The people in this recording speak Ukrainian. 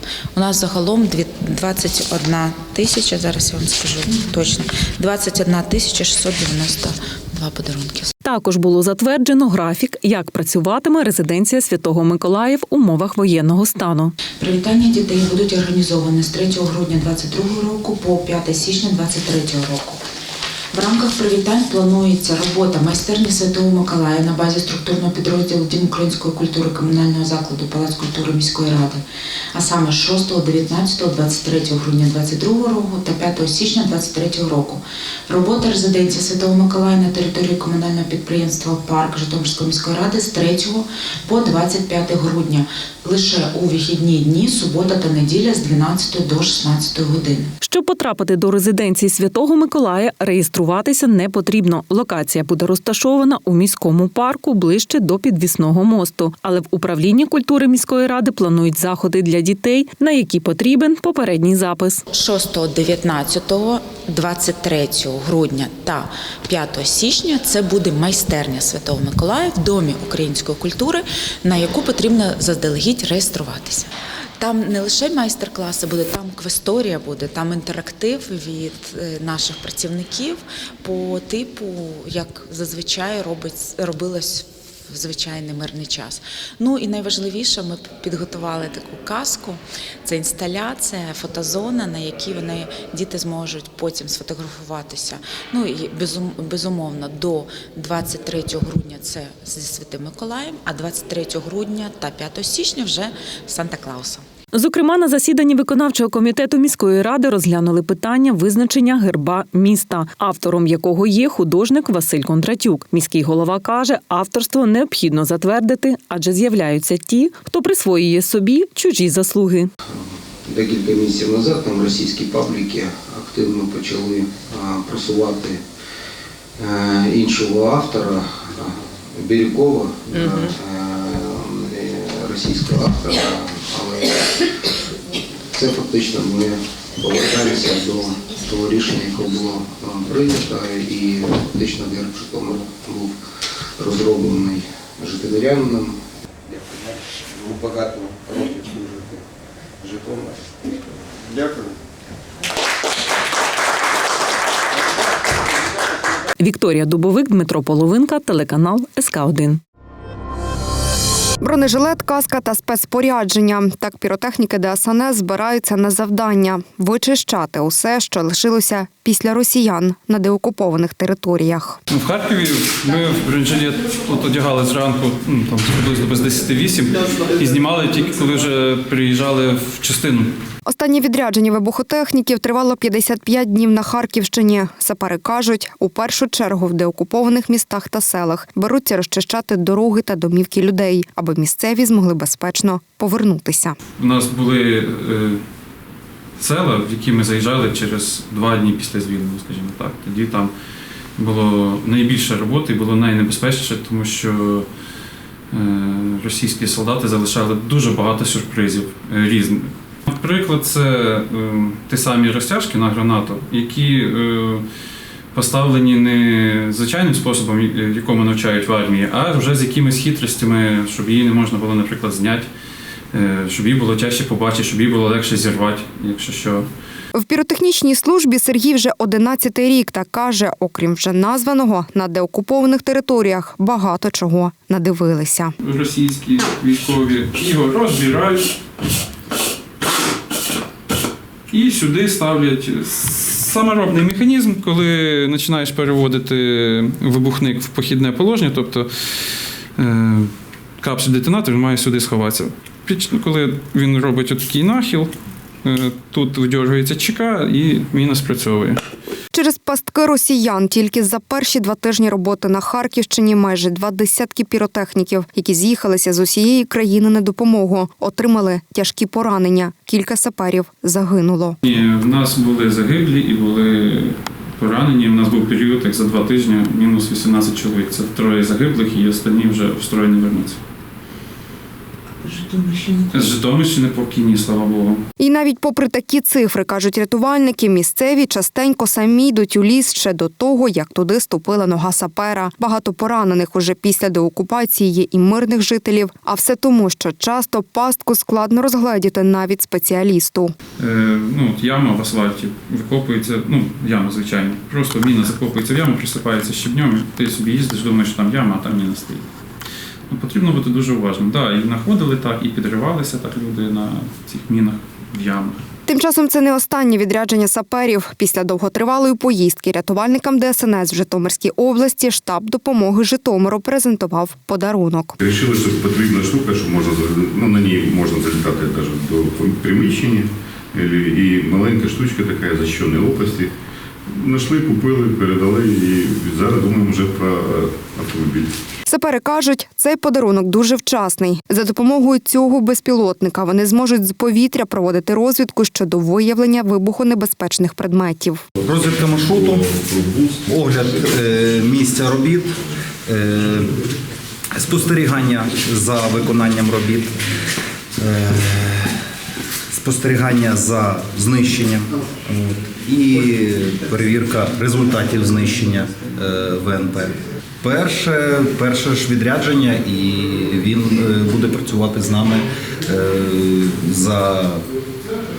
У нас загалом дві- 21 тисяча, зараз я вам скажу точно, 21 тисяча 692 подарунки. Також було затверджено графік, як працюватиме резиденція Святого Миколая в умовах воєнного стану. Привітання дітей будуть організовані з 3 грудня 2022 року по 5 січня 2023 року. В рамках привітань планується робота майстерні Святого Миколая на базі структурного підрозділу Дім української культури комунального закладу Палац культури міської ради, а саме з 6, 19, 23 грудня 2022 року та 5 січня 2023 року. Робота резиденції Святого Миколая на території комунального підприємства Парк Житомирської міської ради з 3 по 25 грудня лише у вихідні дні, субота та неділя з 12 до 16 години. Щоб потрапити до резиденції Святого Миколая, реєструватися не потрібно. Локація буде розташована у міському парку ближче до підвісного мосту. Але в управлінні культури міської ради планують заходи для дітей, на які потрібен попередній запис. 6, 19, 23 грудня та 5 січня це буде майстерня Святого Миколая в Домі української культури, на яку потрібно заздалегідь реєструватися. Там не лише майстер-класи буде, там квесторія буде, там інтерактив від е, наших працівників по типу, як зазвичай робить, робилось в звичайний мирний час. Ну і найважливіше, ми підготували таку казку. Це інсталяція, фотозона, на якій вони діти зможуть потім сфотографуватися. Ну і безумовно до 23 грудня це зі Святим Миколаєм, а 23 грудня та 5 січня вже Санта-Клаусом. Зокрема, на засіданні виконавчого комітету міської ради розглянули питання визначення герба міста, автором якого є художник Василь Кондратюк. Міський голова каже, авторство необхідно затвердити, адже з'являються ті, хто присвоює собі чужі заслуги. Декілька місяців назад там російські пабліки активно почали просувати е, іншого автора а, Бірюкова, е, е, російського автора, це фактично ми повертаємося до того рішення, яке було прийнято, і фактично герб Житомира був розроблений житомирянином. Ви багато років служите Житомир. Дякую. Вікторія Дубовик, Дмитро Половинка, телеканал СК 1 Бронежилет, каска та спецпорядження. Так піротехніки ДСНС збираються на завдання вичищати усе, що лишилося після росіян на деокупованих територіях. Ну, В Харкові ми в бронежилет от одягали зранку, ну, там приблизно без 10-8, і знімали тільки коли вже приїжджали в частину. Останнє відрядження вибухотехніків тривало 55 днів на Харківщині. Сапари кажуть, у першу чергу в деокупованих містах та селах беруться розчищати дороги та домівки людей, аби місцеві змогли безпечно повернутися. У нас були е, села, в які ми заїжджали через два дні після звільнення, скажімо так. Тоді там було найбільше роботи, було найнебезпечніше, тому що е, російські солдати залишали дуже багато сюрпризів різних. Наприклад, це е, ті самі розтяжки на гранату, які е, поставлені не звичайним способом, якому навчають в армії, а вже з якимись хитростями, щоб її не можна було, наприклад, зняти, щоб її було тяжче побачити, щоб її було легше зірвати, якщо що. В піротехнічній службі Сергій вже 11-й рік та каже, окрім вже названого, на деокупованих територіях багато чого надивилися. Російські військові його розбирають і сюди ставлять саморобний механізм, коли починаєш переводити вибухник в похідне положення, тобто е, капсуль детонатор має сюди сховатися. Коли він робить отакий нахил, е, тут видергується чека і міна спрацьовує. Через пастки росіян тільки за перші два тижні роботи на Харківщині майже два десятки піротехніків, які з'їхалися з усієї країни на допомогу, отримали тяжкі поранення. Кілька саперів загинуло. І в нас були загиблі і були поранені. У нас був період, як за два тижні, мінус 18 чоловік. Це троє загиблих і останні вже в строй вернуться. З Житомирщини поки ні, слава Богу. І навіть попри такі цифри, кажуть рятувальники, місцеві частенько самі йдуть у ліс ще до того, як туди ступила нога сапера. Багато поранених уже після деокупації є і мирних жителів. А все тому, що часто пастку складно розгледіти навіть спеціалісту. Е, ну, от яма в асфальті викопується, ну, яма, звичайно. Просто міна закопується в яму, присипається щебнем, ти собі їздиш, думаєш, що там яма, а там міна стоїть. Ну, потрібно бути дуже уважним. Да, і знаходили так, і підривалися так люди на цих мінах в ямах. Тим часом це не останнє відрядження саперів. Після довготривалої поїздки рятувальникам ДСНС в Житомирській області штаб допомоги Житомиру презентував подарунок. Рішили, що потрібна штука, що можна ну, на ній можна залітати навіть до приміщення. І маленька штучка така защищеної області. Знайшли, купили, передали і зараз думаємо вже про автомобіль. Сапери кажуть, цей подарунок дуже вчасний. За допомогою цього безпілотника вони зможуть з повітря проводити розвідку щодо виявлення вибухонебезпечних предметів. Розвідка маршруту, огляд е, місця робіт, е, спостерігання за виконанням робіт, е, спостерігання за знищенням от, і перевірка результатів знищення е, ВНП. Перше, перше ж відрядження, і він е, буде працювати з нами е, за,